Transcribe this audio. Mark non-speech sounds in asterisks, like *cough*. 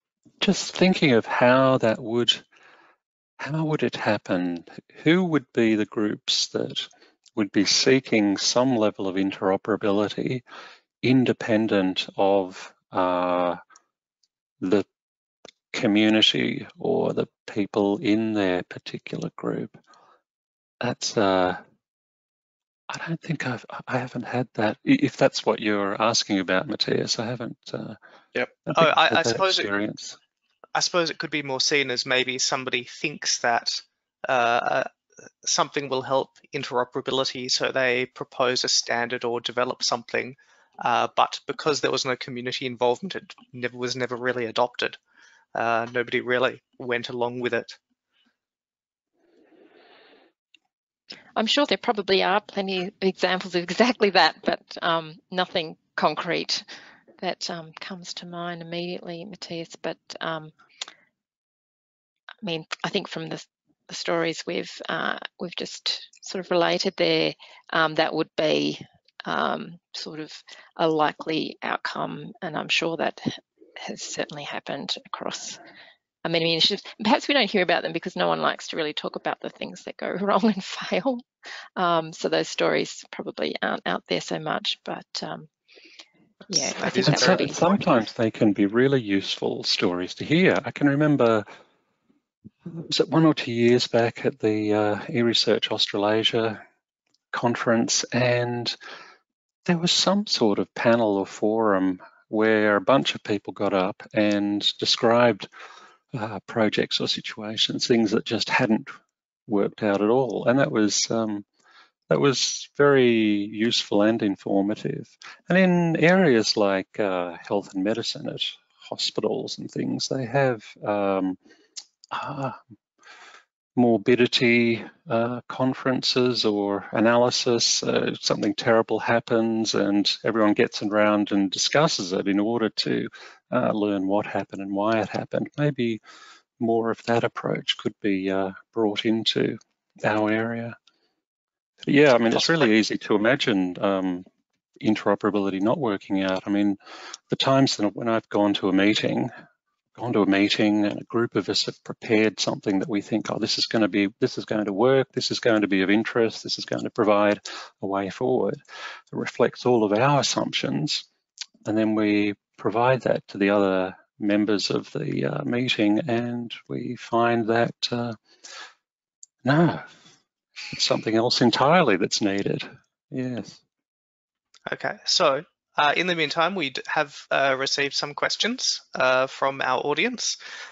Just thinking of how that would, how would it happen? Who would be the groups that would be seeking some level of interoperability independent of uh, the community or the people in their particular group? That's uh, I don't think I've I haven't had that. If that's what you're asking about, Matthias, I haven't. Uh, Yep. I Oh, I, I suppose it, experience. I suppose it could be more seen as maybe somebody thinks that uh, something will help interoperability, so they propose a standard or develop something, uh, but because there was no community involvement, it never was never really adopted. Uh, nobody really went along with it. I'm sure there probably are plenty of examples of exactly that, but um, nothing concrete that um, comes to mind immediately, Matthias. But um, mean, I think from the, the stories we've uh, we've just sort of related there, um, that would be um, sort of a likely outcome, and I'm sure that has certainly happened across uh, many initiatives. Perhaps we don't hear about them because no one likes to really talk about the things that go *laughs* wrong and fail. Um, so those stories probably aren't out there so much, but um, yeah, I think that so, be good point. sometimes they can be really useful stories to hear. I can remember was it one or two years back at the uh, eResearch Australasia conference, and there was some sort of panel or forum where a bunch of people got up and described uh, projects or situations, things that just hadn't worked out at all, and that was um, that was very useful and informative. And in areas like uh, health and medicine at hospitals and things, they have um, uh, morbidity uh, conferences or analysis. Uh, something terrible happens and everyone gets around and discusses it in order to uh, learn what happened and why it happened. Maybe more of that approach could be uh, brought into our area. But yeah, I mean, it's really easy to imagine um, interoperability not working out. I mean, the times when I've gone to a meeting, gone to a meeting and a group of us have prepared something that we think, oh, this is going to be, this is going to work, this is going to be of interest, this is going to provide a way forward. It reflects all of our assumptions, and then we provide that to the other members of the uh, meeting, and we find that uh, no, it's something else entirely that's needed. Yes. Okay, so uh, in the meantime, we have uh, received some questions uh, from our audience.